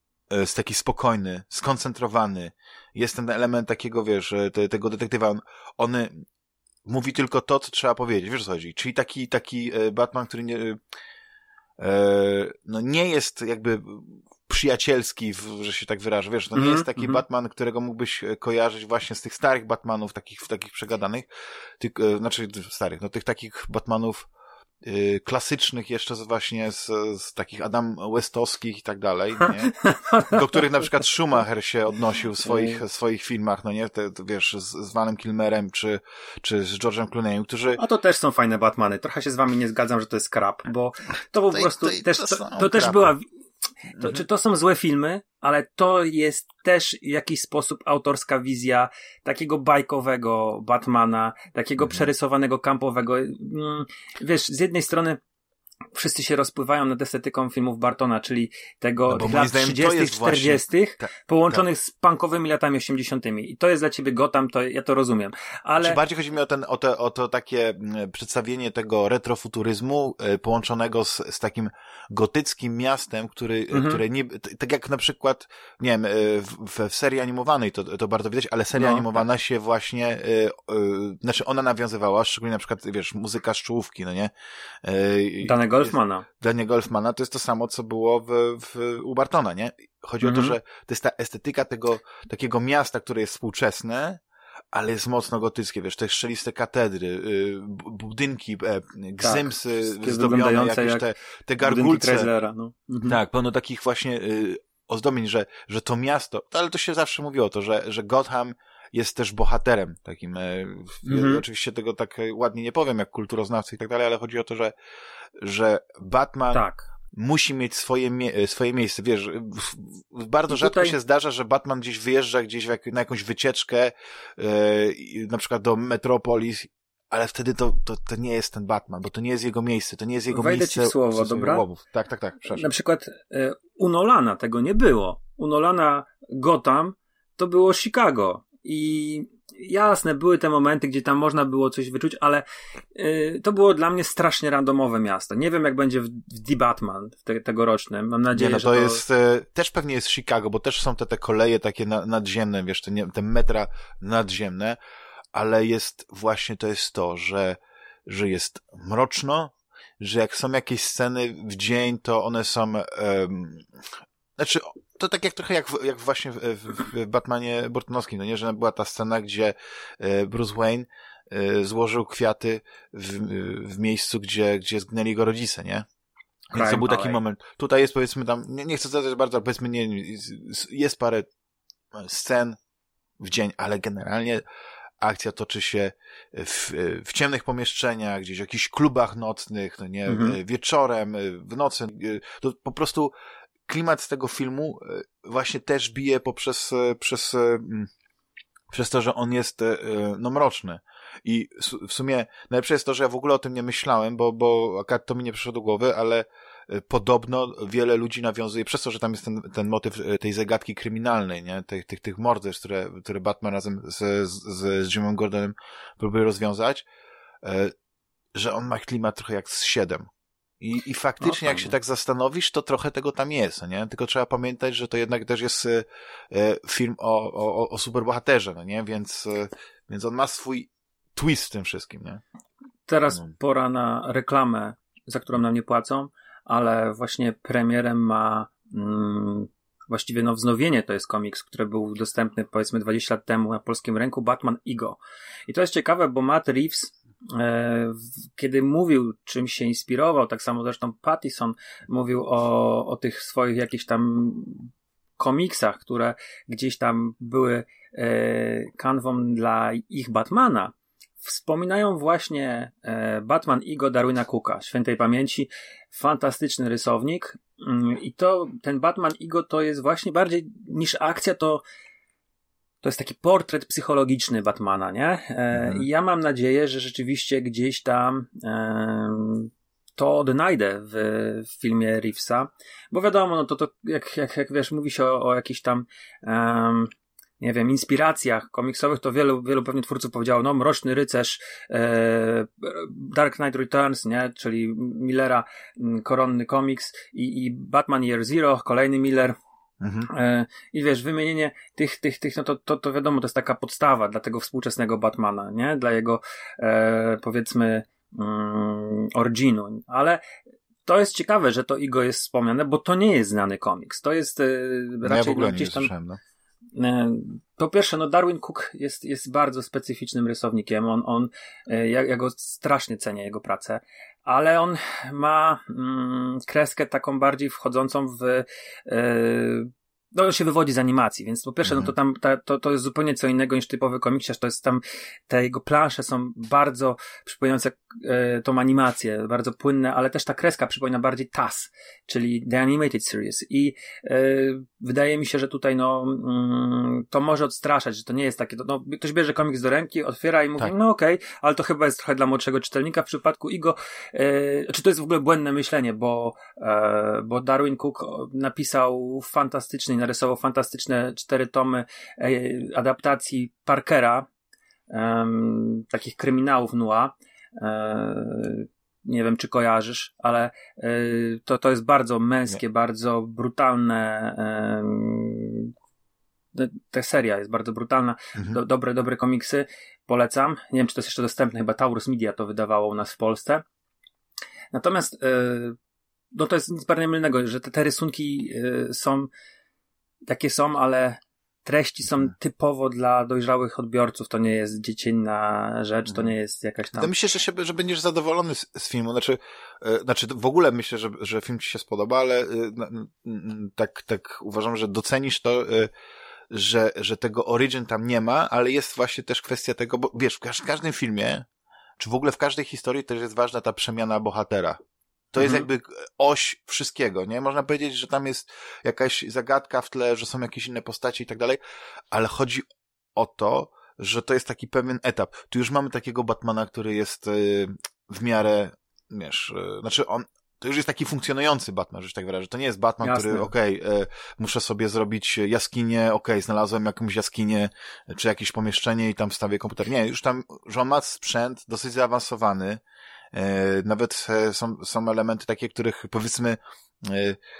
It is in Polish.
jest taki spokojny, skoncentrowany. Jest ten element takiego, wiesz, te, tego detektywa. On, on mówi tylko to, co trzeba powiedzieć. Wiesz, co chodzi? Czyli taki, taki e, Batman, który nie, e, no nie jest jakby przyjacielski, że się tak wyrażę. Wiesz, to nie mm -hmm. jest taki mm -hmm. Batman, którego mógłbyś e, kojarzyć właśnie z tych starych Batmanów, takich, takich przegadanych, tych, znaczy starych, no tych takich Batmanów klasycznych jeszcze z, właśnie z, z takich Adam Westowskich i tak dalej, nie? do których na przykład Schumacher się odnosił w swoich, swoich filmach, no nie, te, wiesz, z, z Vanem Kilmerem czy, czy z George'em Clooneyem, którzy... A to też są fajne Batmany. Trochę się z wami nie zgadzam, że to jest krap, bo to po to prostu to, też, to, to też była to, czy to są złe filmy, ale to jest też w jakiś sposób autorska wizja takiego bajkowego Batmana, takiego mhm. przerysowanego kampowego. Mm, wiesz, z jednej strony wszyscy się rozpływają nad estetyką filmów Bartona, czyli tego no lat 30., 40., tak, połączonych tak. z punkowymi latami 80. I to jest dla ciebie Gotham, to ja to rozumiem. Ale... Czy bardziej chodzi mi o, ten, o, te, o to takie przedstawienie tego retrofuturyzmu y, połączonego z, z takim gotyckim miastem, który, y, mhm. które nie, tak jak na przykład, nie wiem, y, w, w serii animowanej to, to bardzo widać, ale seria no, animowana tak. się właśnie, y, y, znaczy ona nawiązywała, szczególnie na przykład, wiesz, muzyka z czołówki, no nie? Y, Danego Golfmana. Dania Golfmana to jest to samo, co było w, w, u Bartona, nie? Chodzi o to, mhm. że to jest ta estetyka tego takiego miasta, które jest współczesne, ale jest mocno gotyckie, wiesz, te szczeliste katedry, y, budynki, e, gzymsy tak, zdobione, jakieś te, te gargulce. No. Mhm. Tak, pełno takich właśnie y, ozdobień, że, że to miasto, ale to się zawsze mówiło to, że, że Gotham jest też bohaterem takim. E, mhm. Oczywiście tego tak ładnie nie powiem, jak kulturoznawcy i tak dalej, ale chodzi o to, że, że Batman tak. musi mieć swoje, mie swoje miejsce. Wiesz, bardzo I rzadko tutaj... się zdarza, że Batman gdzieś wyjeżdża gdzieś jak, na jakąś wycieczkę, yy, na przykład do Metropolis ale wtedy to, to, to nie jest ten Batman, bo to nie jest jego miejsce, to nie jest jego Wejdę miejsce. ci w słowo, dobra? Łowów. Tak, tak, tak, przepraszam. Na przykład y, u Nolana tego nie było. U Nolana Gotham to było Chicago i jasne, były te momenty, gdzie tam można było coś wyczuć, ale yy, to było dla mnie strasznie randomowe miasto. Nie wiem, jak będzie w, w The Batman w te, tegorocznym. Mam nadzieję, nie, no to że to jest, y, też pewnie jest Chicago, bo też są te, te koleje takie na, nadziemne, wiesz, te, nie, te metra nadziemne, ale jest właśnie to jest to, że, że jest mroczno, że jak są jakieś sceny w dzień, to one są, um, znaczy, to tak jak trochę jak, jak właśnie w, w, Batmanie Burtonowskim, no nie, że była ta scena, gdzie e, Bruce Wayne e, złożył kwiaty w, w miejscu, gdzie, gdzie zgnęli jego rodzice, nie? Więc to był taki moment. Tutaj jest powiedzmy tam, nie, nie chcę zadać bardzo, ale powiedzmy nie, jest parę scen w dzień, ale generalnie akcja toczy się w, w ciemnych pomieszczeniach, gdzieś w jakichś klubach nocnych, no nie, mhm. wieczorem, w nocy. To po prostu klimat z tego filmu e, właśnie też bije poprzez e, przez, e, przez to, że on jest no mroczny. I w sumie najlepsze jest to, że ja w ogóle o tym nie myślałem, bo, bo akurat to mi nie przyszło do głowy, ale podobno wiele ludzi nawiązuje, przez to, że tam jest ten, ten motyw tej zagadki kryminalnej, nie? Tych, tych, tych morderstw, które, które Batman razem z, z, z Jimem Gordonem próbuje rozwiązać, że on ma klimat trochę jak z 7 I, i faktycznie, no, jak się tak zastanowisz, to trochę tego tam jest, nie? Tylko trzeba pamiętać, że to jednak też jest e, e film o, o, o superbohaterze, no nie? Więc, e, więc on ma swój twist w tym wszystkim, nie? Teraz no. pora na reklamę, za którą nam nie płacą, ale właśnie premierem ma mm, właściwie no wznowienie to jest komiks, który był dostępny powiedzmy 20 lat temu na polskim rynku, Batman Ego. I to jest ciekawe, bo Matt Reeves kiedy mówił, czym się inspirował, tak samo zresztą Pattison mówił o, o tych swoich jakichś tam komiksach, które gdzieś tam były e, kanwą dla ich Batmana, wspominają właśnie e, Batman Igo Darwina Cooka, świętej pamięci, fantastyczny rysownik. Mm, i to, ten Batman Igo to jest właśnie bardziej niż akcja, to to jest taki portret psychologiczny Batmana, nie? E, mhm. I ja mam nadzieję, że rzeczywiście gdzieś tam e, to odnajdę w, w filmie Reevesa, bo wiadomo, no to, to jak, jak, jak wiesz, mówi się o, o jakichś tam um, nie wiem, inspiracjach komiksowych, to wielu, wielu pewnie twórców powiedziało, no, Mroczny Rycerz, e, Dark Knight Returns, nie, czyli Millera, mm, koronny komiks i, i Batman Year Zero, kolejny Miller, Mhm. E, I wiesz, wymienienie tych, tych, tych, no to, to, to wiadomo, to jest taka podstawa dla tego współczesnego Batmana, nie? Dla jego, e, powiedzmy, mm, originu. Ale to jest ciekawe, że to Igo jest wspomniane, bo to nie jest znany komiks. To jest e, raczej ja w ogóle no, gdzieś tam. No. E, po pierwsze, no Darwin Cook jest, jest bardzo specyficznym rysownikiem. On, on e, ja, ja go strasznie cenię, jego pracę, ale on ma mm, kreskę taką bardziej wchodzącą w yy, no, się wywodzi z animacji, więc po pierwsze, no to mhm. tam, ta, to, to jest zupełnie co innego niż typowy komiksiarz, to jest tam, te jego plansze są bardzo przypominające e, tą animację, bardzo płynne, ale też ta kreska przypomina bardziej TAS, czyli The Animated Series i e, wydaje mi się, że tutaj no, mm, to może odstraszać, że to nie jest takie, no, ktoś bierze komiks do ręki, otwiera i mówi, tak. no okej, okay, ale to chyba jest trochę dla młodszego czytelnika, w przypadku Igo, e, czy to jest w ogóle błędne myślenie, bo, e, bo Darwin Cook napisał fantastyczny narysował fantastyczne cztery tomy e, adaptacji Parkera, takich kryminałów Nua. E, nie wiem, czy kojarzysz, ale e, to, to jest bardzo męskie, Nie. bardzo brutalne. Ta seria jest bardzo brutalna. Mhm. Do, dobre, dobre komiksy. Polecam. Nie wiem, czy to jest jeszcze dostępne. Chyba Taurus Media to wydawało u nas w Polsce. Natomiast no to jest nic bardziej mylnego, że te, te rysunki są takie są, ale treści są mhm. typowo dla dojrzałych odbiorców. To nie jest dziecinna rzecz, to mhm. nie jest jakaś tam. To myślę, że, się, że będziesz zadowolony z, z filmu. Znaczy, e, znaczy, w ogóle myślę, że, że film ci się spodoba, ale e, tak, tak uważam, że docenisz to, e, że, że tego origin tam nie ma, ale jest właśnie też kwestia tego, bo wiesz, w każdym filmie, czy w ogóle w każdej historii też jest ważna ta przemiana bohatera. To jest mhm. jakby oś wszystkiego, nie? Można powiedzieć, że tam jest jakaś zagadka w tle, że są jakieś inne postacie i tak dalej, ale chodzi o to, że to jest taki pewien etap. Tu już mamy takiego Batmana, który jest y, w miarę, wiesz, y, znaczy on, to już jest taki funkcjonujący Batman, że tak wyrażę. To nie jest Batman, Jasne. który, okej, okay, muszę sobie zrobić jaskinię, okej, okay, znalazłem jakąś jaskinię, czy jakieś pomieszczenie i tam wstawię komputer. Nie, już tam, że on ma sprzęt dosyć zaawansowany, nawet e, są, są elementy takie, których powiedzmy e,